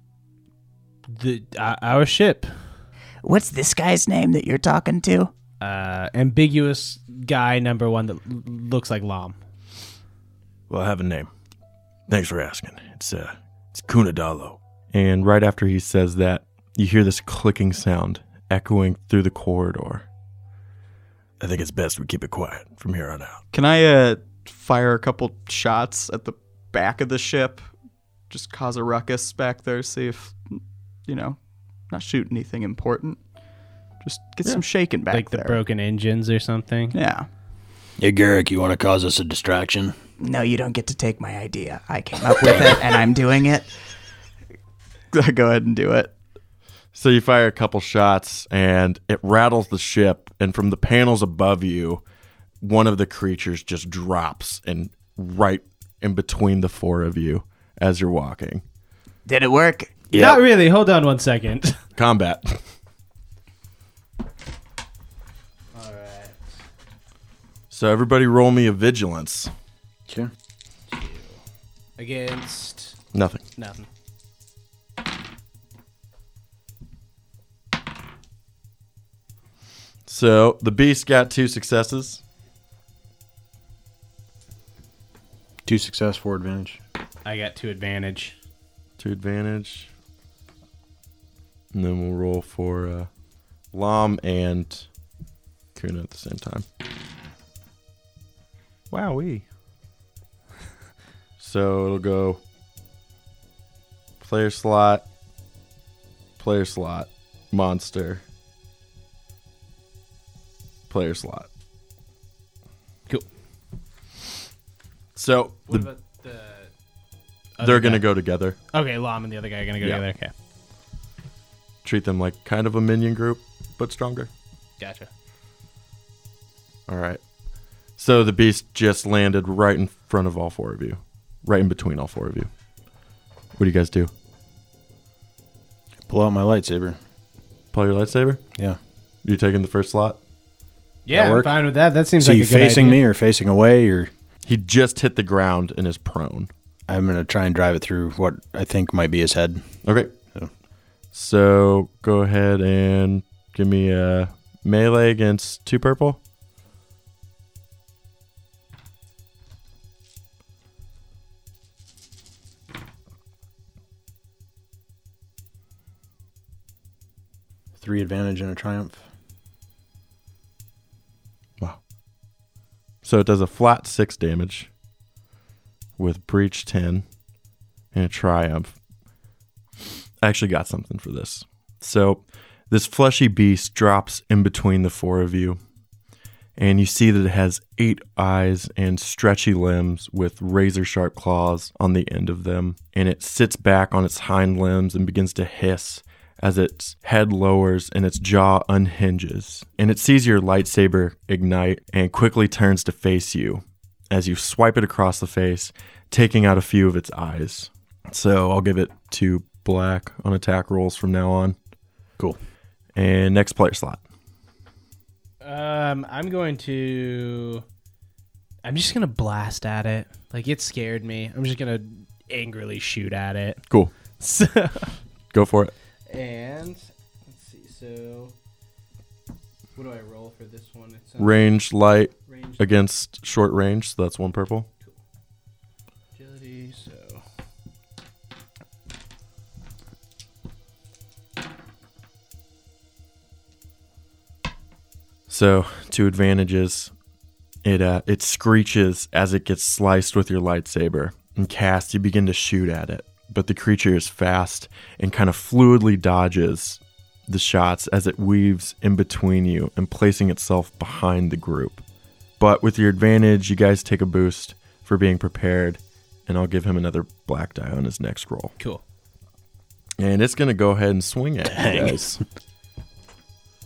The uh, our ship, What's this guy's name that you're talking to? uh, ambiguous guy number one that l- looks like Lom. Well, I have a name. Thanks for asking. It's uh, it's Kunadalo. And right after he says that, you hear this clicking sound echoing through the corridor. I think it's best we keep it quiet from here on out. can I uh, fire a couple shots at the back of the ship? Just cause a ruckus back there, see if you know, not shoot anything important. Just get some shaking back like the there. broken engines or something. yeah. Hey, Garrick, you want to cause us a distraction? No, you don't get to take my idea. I came up with it and I'm doing it. Go ahead and do it. So you fire a couple shots and it rattles the ship, and from the panels above you, one of the creatures just drops and right in between the four of you as you're walking. Did it work? Not really. Hold on one second. Combat. All right. So everybody roll me a vigilance. Sure. Against Nothing. nothing. So the beast got two successes. Two success, four advantage. I got two advantage. to advantage. And then we'll roll for uh, Lom and Kuna at the same time. Wowee. so it'll go player slot, player slot, monster, player slot. Cool. So What the, about the? they're going to go together. Okay, Lom and the other guy are gonna go Yeah. together. Okay. Treat them like kind of a minion group, but stronger. Gotcha. All right. So the beast just landed right in front of all four of you, right in between all four of you. What do you guys do? Pull out my lightsaber. Pull your lightsaber? Yeah. You taking the first slot? Yeah, I'm work? fine with that. That seems So like you a good facing idea. me or facing away, or He just hit the ground and is prone. I'm gonna try and drive it through what I think might be his head. Okay. Yeah. So go ahead and give me a melee against two purple. Three advantage and a triumph. So it does a flat six damage with breach 10 and a triumph. I actually got something for this. So this fleshy beast drops in between the four of you, and you see that it has eight eyes and stretchy limbs with razor sharp claws on the end of them. And it sits back on its hind limbs and begins to hiss as its head lowers and its jaw unhinges. And it sees your lightsaber ignite and quickly turns to face you as you swipe it across the face, taking out a few of its eyes. So I'll give it to black on attack rolls from now on. Cool. And next player slot. Um, I'm going to. I'm just gonna blast at it. Like it scared me. I'm just gonna angrily shoot at it. Cool. So, Go for it. and let's see. So, what do I roll for this one? It's uh, a Range light range against short range, so that's one purple. agility. So, So two advantages. It uh, it screeches as it gets sliced with your lightsaber and cast. You begin to shoot at it, but the creature is fast and kind of fluidly dodges the shots as it weaves in between you and placing itself behind the group. But with your advantage, you guys take a boost for being prepared, and I'll give him another black die on his next roll. cool. And it's gonna go ahead and swing at you guys.